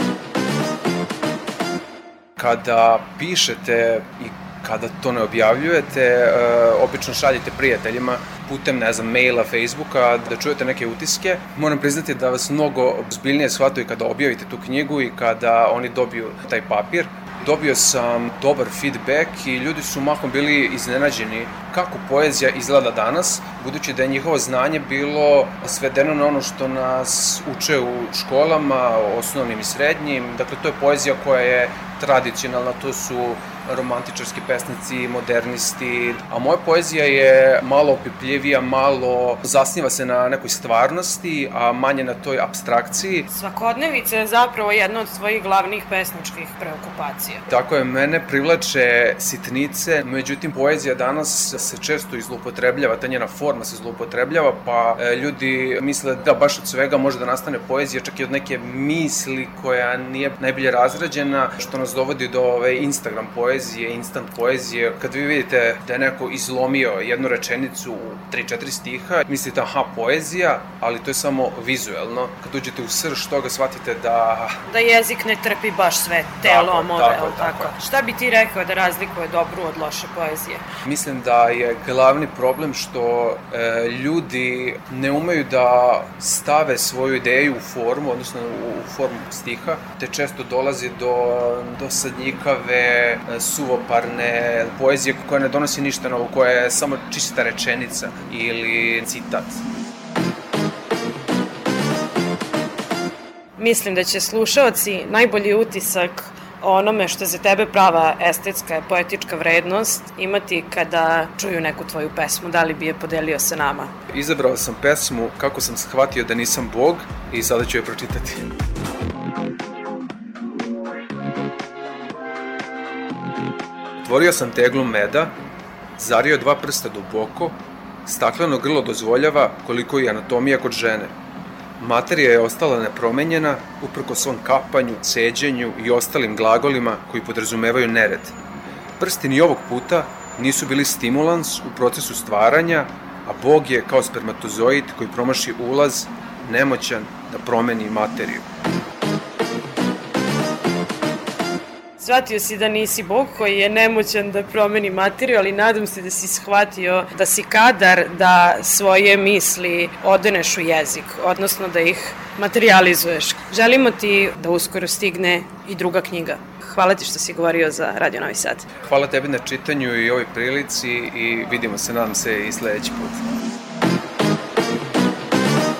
Kada pišete i kada to ne objavljujete, uh, obično šaljete prijateljima putem, ne znam, maila, Facebooka, da čujete neke utiske. Moram priznati da vas mnogo zbiljnije shvataju kada objavite tu knjigu i kada oni dobiju taj papir dobio sam dobar feedback i ljudi su mahom bili iznenađeni kako poezija izgleda danas, budući da je njihovo znanje bilo svedeno na ono što nas uče u školama, osnovnim i srednjim. Dakle, to je poezija koja je tradicionalna, to su romantičarski pesnici, modernisti, a moja poezija je malo opipljivija, malo zasniva se na nekoj stvarnosti, a manje na toj abstrakciji. Svakodnevica je zapravo jedna od svojih glavnih pesničkih preokupacija. Tako je, mene privlače sitnice, međutim poezija danas se često izlupotrebljava, ta njena forma se zlupotrebljava, pa e, ljudi misle da baš od svega može da nastane poezija, čak i od neke misli koja nije najbolje razrađena, što nas dovodi do ove Instagram poezije, instant poezije. Kad vi vidite da je neko izlomio jednu rečenicu u 3-4 stiha, mislite aha, poezija, ali to je samo vizuelno. Kad uđete u srž toga, shvatite da... Da jezik ne trpi baš sve telo, more, tako, tako. tako. Šta bi ti rekao da razlikuje dobru od loše poezije? Mislim da je glavni problem što e, ljudi ne umeju da stave svoju ideju u formu, odnosno u, u formu stiha, te često dolazi do dosadnjikave, suvoparne poezije koja ne donosi ništa novo, koja je samo čista rečenica ili citat. Mislim da će slušalci najbolji utisak o onome što za tebe prava estetska, poetička vrednost imati kada čuju neku tvoju pesmu, da li bi je podelio sa nama? Izabrao sam pesmu Kako sam shvatio da nisam Bog i sada ću je pročitati. Otvorio sam teglu meda, zario dva prsta duboko, stakleno grlo dozvoljava koliko je anatomija kod žene. Materija je ostala nepromenjena uprko svom kapanju, ceđenju i ostalim glagolima koji podrazumevaju nered. Prsti ni ovog puta nisu bili stimulans u procesu stvaranja, a Bog je kao spermatozoid koji promaši ulaz, nemoćan da promeni materiju. Shvatio si da nisi Bog koji je nemoćan da promeni materiju, ali nadam se da si shvatio da si kadar da svoje misli odeneš u jezik, odnosno da ih materializuješ. Želimo ti da uskoro stigne i druga knjiga. Hvala ti što si govorio za Radio Novi Sad. Hvala tebi na čitanju i ovoj prilici i vidimo se, nadam se, i sledeći put.